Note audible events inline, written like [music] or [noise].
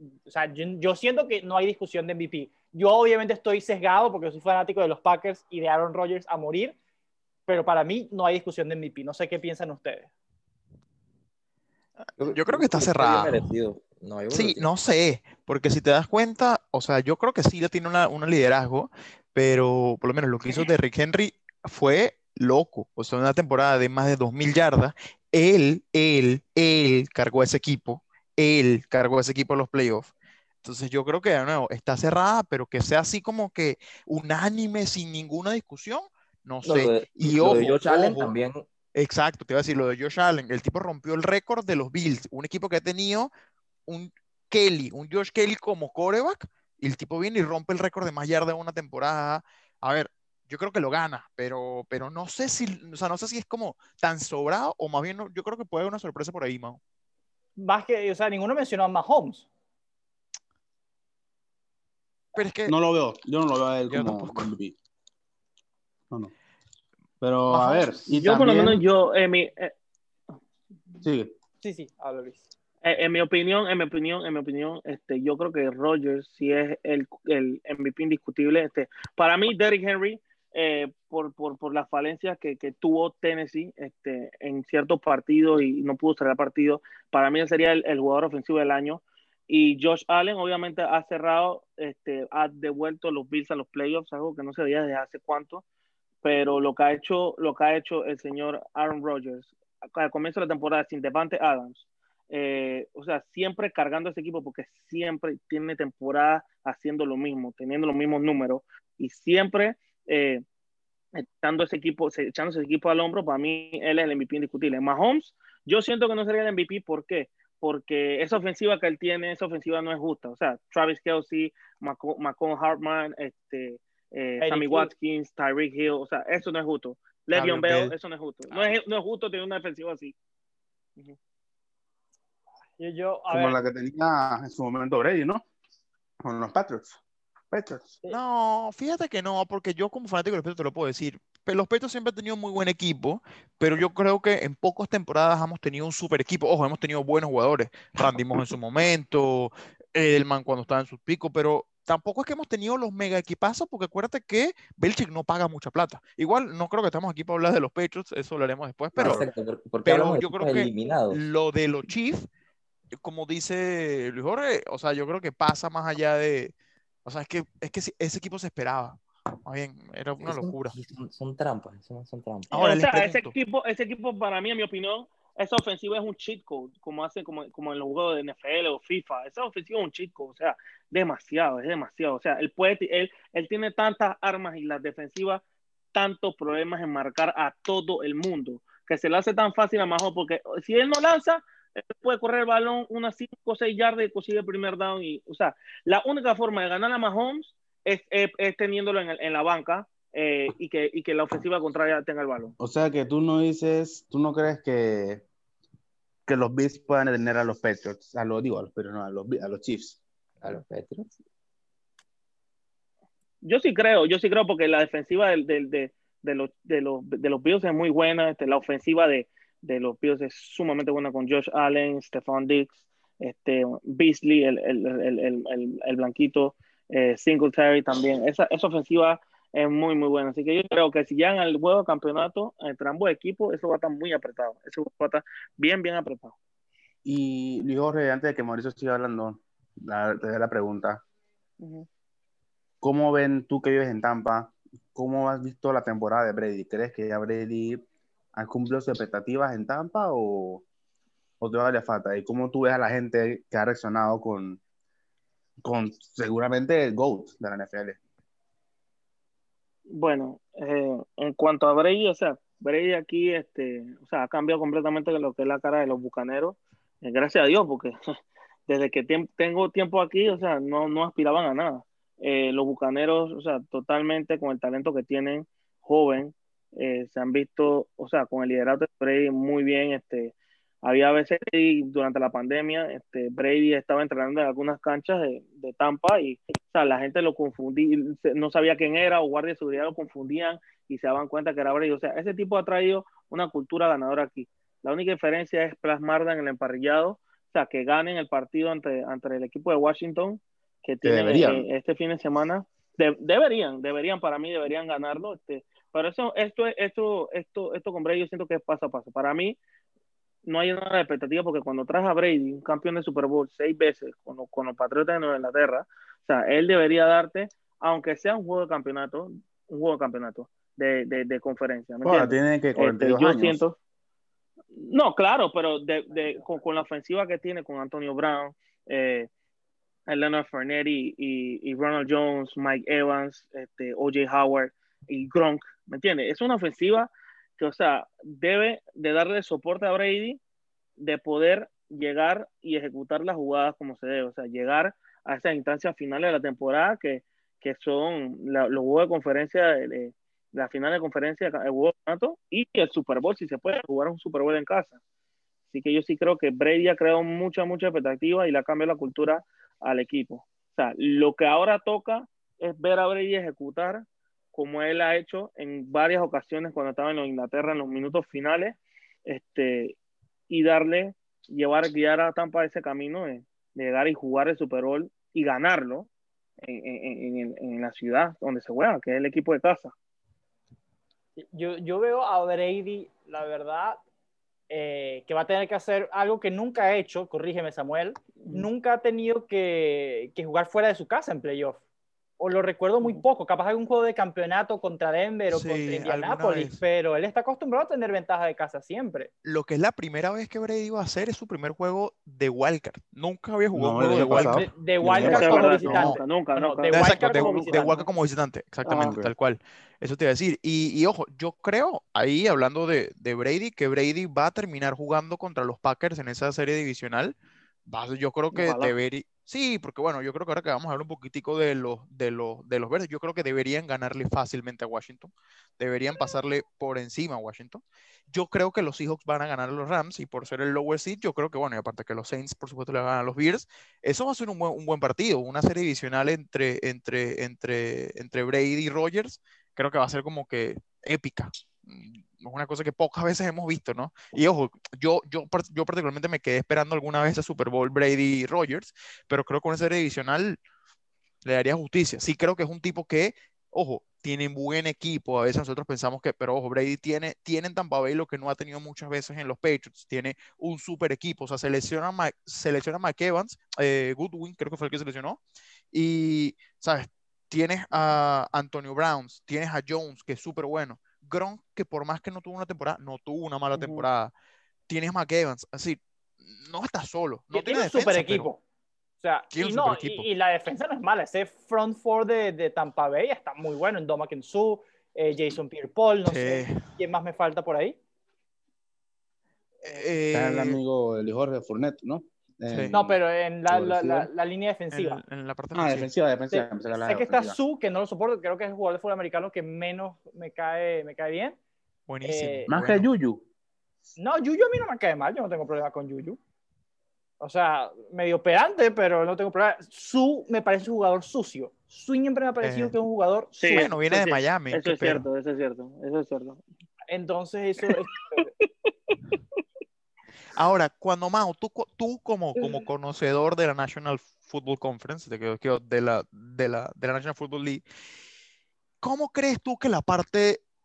o sea, yo, siento que no hay discusión de MVP. Yo obviamente estoy sesgado porque soy fanático de los Packers y de Aaron Rodgers a morir, pero para mí no hay discusión de MVP. No sé qué piensan ustedes. Yo, creo que está cerrado. sí, no sé, porque si te das cuenta, o sea, yo creo que sí ya tiene un liderazgo, pero por lo menos lo que hizo Derrick Henry fue loco. O sea, una temporada de más de 2.000 yardas. Él, él, él cargó ese equipo él cargó ese equipo en los playoffs. Entonces yo creo que de nuevo está cerrada, pero que sea así como que unánime, sin ninguna discusión, no sé. y ojo, de Josh Allen también. Exacto, te iba a decir lo de Josh Allen. El tipo rompió el récord de los Bills, un equipo que ha tenido un Kelly, un Josh Kelly como coreback, y el tipo viene y rompe el récord de más yardas en una temporada. A ver, yo creo que lo gana, pero, pero no sé si, o sea, no sé si es como tan sobrado o más bien yo creo que puede haber una sorpresa por ahí, Mao más que, o sea, ninguno mencionó a Mahomes. Pero es que... No lo veo, yo no lo veo a él como MVP. No, no. Pero, a ver. Y yo, por lo menos, yo, en mi. Eh, sí. Sí, sí, habla Luis. Eh, en mi opinión, en mi opinión, en mi opinión, este, yo creo que Rogers sí es el, el MVP indiscutible. Este, para mí, Derrick Henry eh, por, por, por, las falencias que, que, tuvo Tennessee este, en ciertos partidos y no pudo cerrar partido. Para mí sería el, el, jugador ofensivo del año. Y Josh Allen obviamente ha cerrado, este, ha devuelto los Bills a los playoffs, algo que no se veía desde hace cuánto. Pero lo que ha hecho, lo que ha hecho el señor Aaron Rodgers al comienzo de la temporada sin Devante Adams, eh, o sea, siempre cargando ese equipo porque siempre tiene temporada haciendo lo mismo, teniendo los mismos números y siempre eh, echando ese equipo, echando ese equipo al hombro, para mí él es el MVP indiscutible. Mahomes, yo siento que no sería el MVP, ¿por qué? Porque esa ofensiva que él tiene, esa ofensiva no es justa. O sea, Travis Kelsey, Macon Hartman, este, eh, Sammy Watkins, Tyreek Hill, o sea, eso no es justo. Le'Veon Bell, eso no es justo. No es, no es justo tener una defensiva así. yo, Como la que tenía en su momento Brady, ¿no? Con los Patriots. No, fíjate que no, porque yo como fanático de los Petros te lo puedo decir. Los Petros siempre han tenido muy buen equipo, pero yo creo que en pocas temporadas hemos tenido un super equipo. Ojo, hemos tenido buenos jugadores. Randy Moss en su momento, Edelman cuando estaba en sus picos, pero tampoco es que hemos tenido los mega equipazos, porque acuérdate que Belichick no paga mucha plata. Igual no creo que estamos aquí para hablar de los Patriots, eso hablaremos después, pero, pero yo creo que lo de los Chiefs, como dice Luis Jorge, o sea, yo creo que pasa más allá de, o sea, es que, es que ese equipo se esperaba. Más bien, era una locura. Son, trampas, son, trampas. Ahora, o sea, ese equipo, ese equipo, para mí, en mi opinión, esa ofensiva es un cheat code, como hace como, como en los juegos de NFL o FIFA. Esa ofensiva es un cheat code, o sea, demasiado, es demasiado. O sea, él, puede, él, él tiene tantas armas y las defensivas tantos problemas en marcar a todo el mundo, que se le hace tan fácil a Majo, porque si él no lanza, puede correr el balón unas 5 o 6 yardas y consigue el primer down. Y, o sea, la única forma de ganar a Mahomes es, es, teniéndolo en, en, la banca eh, y, que, y que la ofensiva contraria tenga el balón. O sea, que tú no dices, tú no crees que, que los Bills puedan detener a los Patriots, a los, digo, a los, pero no, a los, a los Chiefs. A los Patriots. Yo sí creo, yo sí creo porque la defensiva de, de, de, los, de, los, de los Bills es muy buena, este, la ofensiva de, de los Bills es sumamente buena con Josh Allen, Stephon Diggs, este, Beasley, el, el, el, el blanquito, eh, Singletary también. Esa, esa ofensiva es muy, muy buena. Así que yo creo que si llegan al juego de campeonato entre ambos equipos, eso va a estar muy apretado. Eso va a estar bien, bien apretado. Y Luis Jorge, antes de que Mauricio siga hablando, la, te doy la pregunta. ¿Cómo ven tú que vives en Tampa? ¿Cómo has visto la temporada de Brady? ¿Crees que ya Brady ¿Han cumplido sus expectativas en Tampa o, o te falta? ¿Y cómo tú ves a la gente que ha reaccionado con, con seguramente el GOAT de la NFL? Bueno, eh, en cuanto a Brady, o sea, Brady aquí, este, o sea, ha cambiado completamente lo que es la cara de los bucaneros. Eh, gracias a Dios, porque [laughs] desde que tengo tiempo aquí, o sea, no, no aspiraban a nada. Eh, los bucaneros, o sea, totalmente con el talento que tienen, joven, eh, se han visto, o sea, con el liderato de Brady muy bien. Este, había veces durante la pandemia, este, Brady estaba entrenando en algunas canchas de, de Tampa y o sea, la gente lo confundía, no sabía quién era, o guardia de seguridad lo confundían y se daban cuenta que era Brady. O sea, ese tipo ha traído una cultura ganadora aquí. La única diferencia es plasmarla en el emparrillado, o sea, que ganen el partido ante, ante el equipo de Washington, que tiene eh, este fin de semana. deberían, deberían, para mí deberían ganarlo. Este, pero eso, esto, esto, esto, esto con Brady yo siento que es paso a paso. Para mí no hay nada de expectativa porque cuando traes a Brady, un campeón de Super Bowl, seis veces con, con los Patriotas de Nueva Inglaterra, o sea, él debería darte, aunque sea un juego de campeonato, un juego de campeonato de, de, conferencia. bueno, tiene que 42 este, yo años. Siento, no, claro, pero de, de, con, la ofensiva que tiene con Antonio Brown, eh, Elena Fernetti y, y, Ronald Jones, Mike Evans, este, OJ Howard y Gronk, ¿me entiendes? Es una ofensiva que, o sea, debe de darle soporte a Brady de poder llegar y ejecutar las jugadas como se debe, o sea, llegar a esas instancias finales de la temporada que, que son los juegos de conferencia de, la final de conferencia, el juego y el Super Bowl, si se puede jugar un Super Bowl en casa. Así que yo sí creo que Brady ha creado mucha, mucha expectativa y le ha cambiado la cultura al equipo. O sea, lo que ahora toca es ver a Brady ejecutar como él ha hecho en varias ocasiones cuando estaba en Inglaterra en los minutos finales, este, y darle, llevar, guiar a Tampa ese camino de, llegar y jugar el Super Bowl y ganarlo en, en, en, la ciudad donde se juega, que es el equipo de casa. Yo, yo veo a Brady, la verdad, eh, que va a tener que hacer algo que nunca ha hecho, corrígeme Samuel, nunca ha tenido que, que jugar fuera de su casa en playoff o lo recuerdo muy poco, capaz un juego de campeonato contra Denver o contra Indianapolis, pero él está acostumbrado a tener ventaja de casa siempre. Lo que es la primera vez que Brady iba a hacer es su primer juego de Wildcard. Nunca había jugado un juego de Wildcard. De, Wildcard como visitante. Nunca, nunca. de, Wildcard como visitante. de Wildcard como visitante, exactamente, ah, tal cual. Eso te iba a decir. Y, y ojo, yo creo, ahí hablando de, de Brady, que Brady va a terminar jugando contra los Packers en esa serie divisional. Yo creo que debería Sí, porque bueno, yo creo que ahora que vamos a hablar un poquitico de los, de los, de los verdes, yo creo que deberían ganarle fácilmente a Washington. Deberían pasarle por encima a Washington. Yo creo que los Seahawks van a ganar a los Rams y por ser el lower seed, yo creo que bueno, y aparte que los Saints, por supuesto, le van a los Bears, eso va a ser un buen, un buen partido, una serie divisional entre, entre, entre, entre Brady y Rogers, creo que va a ser como que épica una cosa que pocas [laughs] veces hemos visto, ¿no? Y ojo, yo, yo, yo particularmente me quedé esperando alguna vez a Super Bowl Brady Rogers, pero creo que esa serie divisional le daría justicia. Sí creo que es un tipo que, ojo, tiene buen equipo. A veces nosotros pensamos que, pero ojo, Brady tiene, tiene en Tampa Bay lo que no ha tenido muchas veces en los Patriots. Tiene un super equipo. O sea, selecciona, selecciona Mike Evans, eh, Goodwin, creo que fue el que seleccionó. Y, ¿sabes? Tienes a Antonio Browns, tienes a Jones, que es súper bueno. Gronk, que por más que no tuvo una temporada, no tuvo una mala temporada. Tienes McEvans, así, no está solo. No tiene, un super equipo. O sea, y, la defensa no es mala. Ese front four de, de Tampa Bay está muy bueno. En Doma Su, eh, Jason Pierre-Paul, no sé quién más me falta por ahí. Eh, está el amigo de Jorge Fournette, ¿no? No, pero en la, la, la, línea defensiva. En, la parte ah, defensiva, defensiva. sé que está Su, que no lo soporto, creo que es el jugador de fútbol americano que menos me cae, me cae bien. Buenísimo. Eh, Más que Yuyu. No, Yuyu a mí no me cae mal, yo no tengo problema con Yuyu. O sea, medio pedante, pero no tengo problema. Su me parece un jugador sucio. Su siempre me ha parecido eh, que es un jugador sí, sucio. Bueno, viene de Miami. Eso es cierto, eso es cierto, eso es cierto. Entonces, eso es... [laughs] Ahora, cuando Mao, tú, tú como, como conocedor de la National Football Conference, de, de, la, de, la, de la National Football League, ¿cómo crees tú que la parte